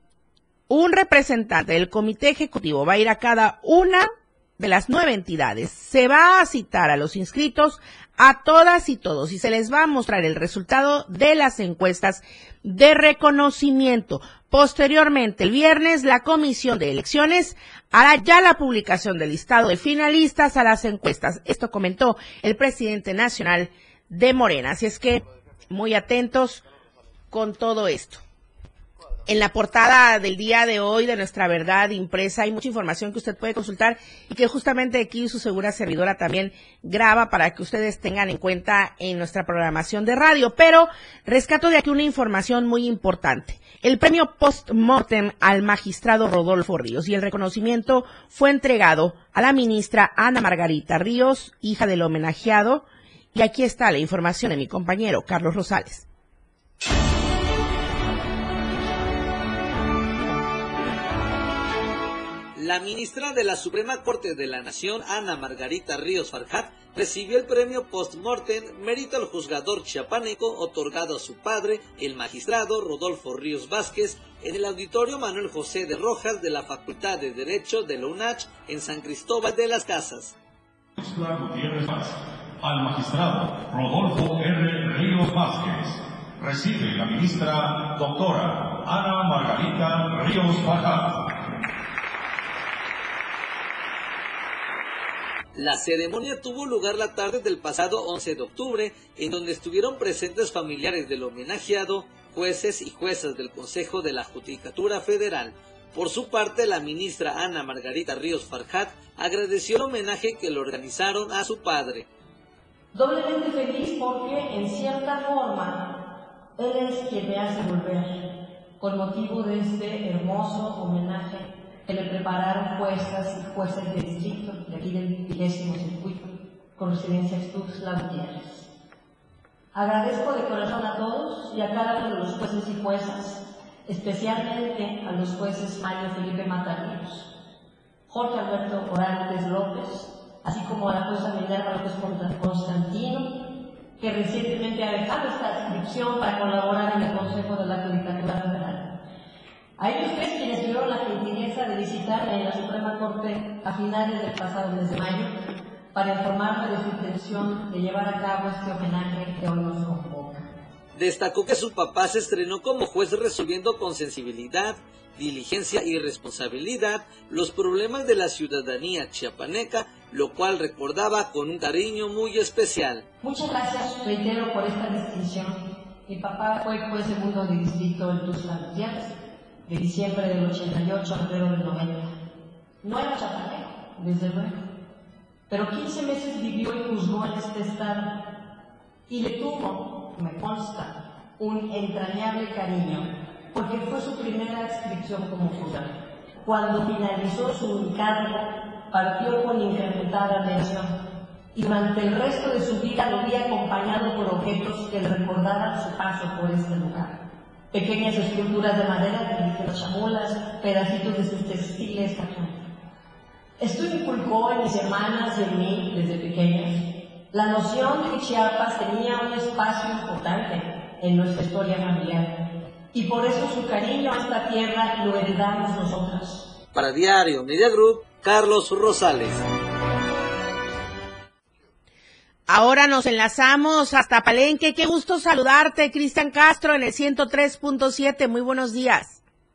un representante del comité ejecutivo va a ir a cada una de las nueve entidades. Se va a citar a los inscritos, a todas y todos, y se les va a mostrar el resultado de las encuestas de reconocimiento. Posteriormente, el viernes, la Comisión de Elecciones hará ya la publicación del listado de finalistas a las encuestas. Esto comentó el presidente nacional de Morena. Así es que, muy atentos con todo esto. En la portada del día de hoy de Nuestra Verdad impresa hay mucha información que usted puede consultar y que justamente aquí su segura servidora también graba para que ustedes tengan en cuenta en nuestra programación de radio. Pero rescato de aquí una información muy importante. El premio post-mortem al magistrado Rodolfo Ríos y el reconocimiento fue entregado a la ministra Ana Margarita Ríos, hija del homenajeado. Y aquí está la información de mi compañero Carlos Rosales. La ministra de la Suprema Corte de la Nación, Ana Margarita Ríos Farjat, recibió el premio post-mortem Mérito al Juzgador Chiapánico otorgado a su padre, el magistrado Rodolfo Ríos Vázquez, en el Auditorio Manuel José de Rojas de la Facultad de Derecho de la UNACH en San Cristóbal de las Casas. Al magistrado Rodolfo R. Ríos Vázquez recibe la ministra doctora Ana Margarita Ríos Farjat. La ceremonia tuvo lugar la tarde del pasado 11 de octubre, en donde estuvieron presentes familiares del homenajeado, jueces y juezas del Consejo de la Judicatura Federal. Por su parte, la ministra Ana Margarita Ríos Farjat agradeció el homenaje que le organizaron a su padre. Doblemente feliz porque, en cierta forma, él es quien me hace volver, con motivo de este hermoso homenaje que le prepararon juezas y jueces de distrito de aquí del vigésimo circuito con residencia Tuxtla Gutiérrez. Agradezco de corazón a todos y a cada uno de los jueces y juezas, especialmente a los jueces Mario Felipe Matarillos, Jorge Alberto Morales López, así como a la jueza Minerva López Constantino, que recientemente ha dejado esta inscripción para colaborar en el Consejo de la Judicatura Federal. A ellos tres quienes tuvieron la gentileza de visitar en la Suprema Corte a finales del pasado mes de mayo para informarme de su intención de llevar a cabo este homenaje que hoy nos convoca. Destacó que su papá se estrenó como juez resolviendo con sensibilidad, diligencia y responsabilidad los problemas de la ciudadanía chiapaneca, lo cual recordaba con un cariño muy especial. Muchas gracias, reitero, por esta distinción. Mi papá fue juez segundo de distrito en Tuxtla de diciembre del 88 a febrero del 90. No era chapaneco, desde luego, pero 15 meses vivió y juzgó en este estado y le tuvo, me consta, un entrañable cariño porque fue su primera inscripción como juzgado. Cuando finalizó su encargo, partió con incrementada atención y durante el resto de su vida lo vi acompañado por objetos que le recordaban su paso por este lugar. Pequeñas esculturas de madera de pedacitos de sus textiles, Esto inculcó en mis hermanas y en mí, desde pequeñas, la noción de que Chiapas tenía un espacio importante en nuestra historia familiar y por eso su cariño a esta tierra lo heredamos nosotros. Para Diario Media Group, Carlos Rosales. Ahora nos enlazamos hasta Palenque. Qué gusto saludarte, Cristian Castro, en el 103.7. Muy buenos días.